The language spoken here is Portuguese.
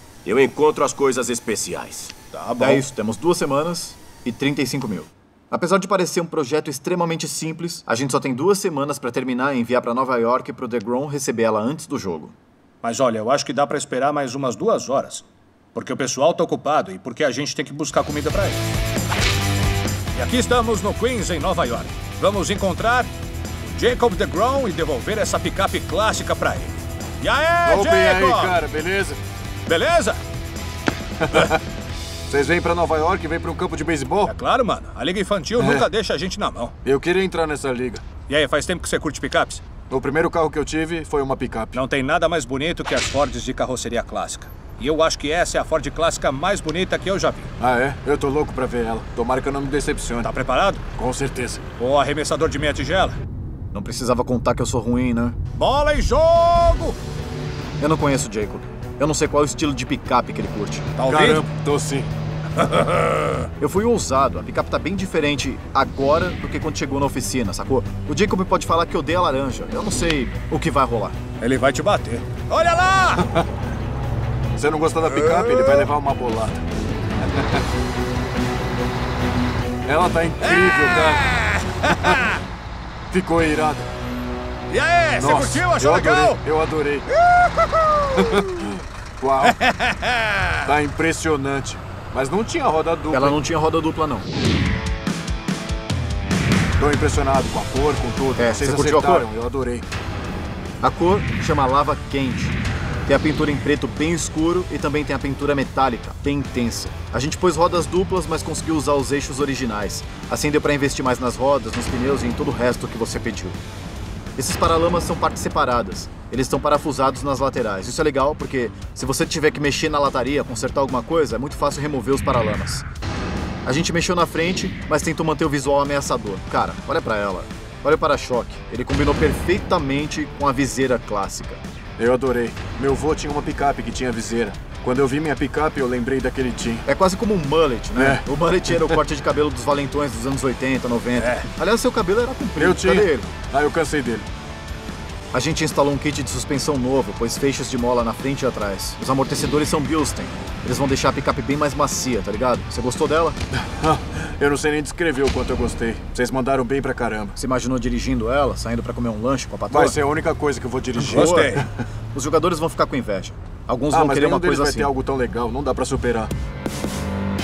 Eu encontro as coisas especiais. Tá bom. É isso, temos duas semanas e 35 mil. Apesar de parecer um projeto extremamente simples, a gente só tem duas semanas para terminar e enviar para Nova York pro DeGrom receber ela antes do jogo. Mas olha, eu acho que dá pra esperar mais umas duas horas. Porque o pessoal tá ocupado e porque a gente tem que buscar comida pra eles. E aqui estamos no Queens, em Nova York. Vamos encontrar o Jacob DeGrom e devolver essa picape clássica pra ele. E aí, Ô, bem aí, Jacob! cara, beleza? Beleza? Vocês vêm pra Nova York e vêm pra um campo de beisebol? É claro, mano. A Liga Infantil nunca deixa a gente na mão. Eu queria entrar nessa liga. E aí, faz tempo que você curte picapes? O primeiro carro que eu tive foi uma picape. Não tem nada mais bonito que as Fords de carroceria clássica. E eu acho que essa é a Ford clássica mais bonita que eu já vi. Ah, é? Eu tô louco pra ver ela. Tomara que eu não me decepcione. Tá preparado? Com certeza. O arremessador de meia tigela? Não precisava contar que eu sou ruim, né? Bola em jogo! Eu não conheço o Jacob. Eu não sei qual é o estilo de picape que ele curte. Tá ouvindo? Caramba, tô sim. Eu fui ousado. A picape tá bem diferente agora do que quando chegou na oficina, sacou? O Jacob pode falar que odeia laranja. Eu não sei o que vai rolar. Ele vai te bater. Olha lá! Se você não gostar da picape, ele vai levar uma bolada. ela tá incrível, cara. Ficou irado. E aí, você Nossa, curtiu? Achou eu legal? adorei, eu adorei. Uau. Tá impressionante. Mas não tinha roda dupla. Ela não tinha roda dupla, não. Tô impressionado com a cor, com tudo. É, Vocês você curtiu a cor? acertaram, eu adorei. A cor chama lava quente. Tem a pintura em preto bem escuro e também tem a pintura metálica, bem intensa. A gente pôs rodas duplas, mas conseguiu usar os eixos originais. Assim deu pra investir mais nas rodas, nos pneus e em todo o resto que você pediu. Esses paralamas são partes separadas. Eles estão parafusados nas laterais. Isso é legal porque se você tiver que mexer na lataria, consertar alguma coisa, é muito fácil remover os paralamas. A gente mexeu na frente, mas tentou manter o visual ameaçador. Cara, olha pra ela. Olha o para-choque. Ele combinou perfeitamente com a viseira clássica. Eu adorei. Meu vô tinha uma picape que tinha viseira. Quando eu vi minha picape, eu lembrei daquele Tim. É quase como um mullet, né? É. O mullet era o corte de cabelo dos valentões dos anos 80, 90. É. Aliás, seu cabelo era comprido. Eu tinha. Cadê ele? Ah, eu cansei dele. A gente instalou um kit de suspensão novo, pôs feixes de mola na frente e atrás. Os amortecedores são Bilstein. Eles vão deixar a picape bem mais macia, tá ligado? Você gostou dela? eu não sei nem descrever o quanto eu gostei. Vocês mandaram bem pra caramba. Você imaginou dirigindo ela, saindo pra comer um lanche com a patroa? Vai ser a única coisa que eu vou dirigir. Gostei. Os jogadores vão ficar com inveja. Alguns Ah, vão mas querer uma deles coisa vai assim. ter algo tão legal. Não dá pra superar.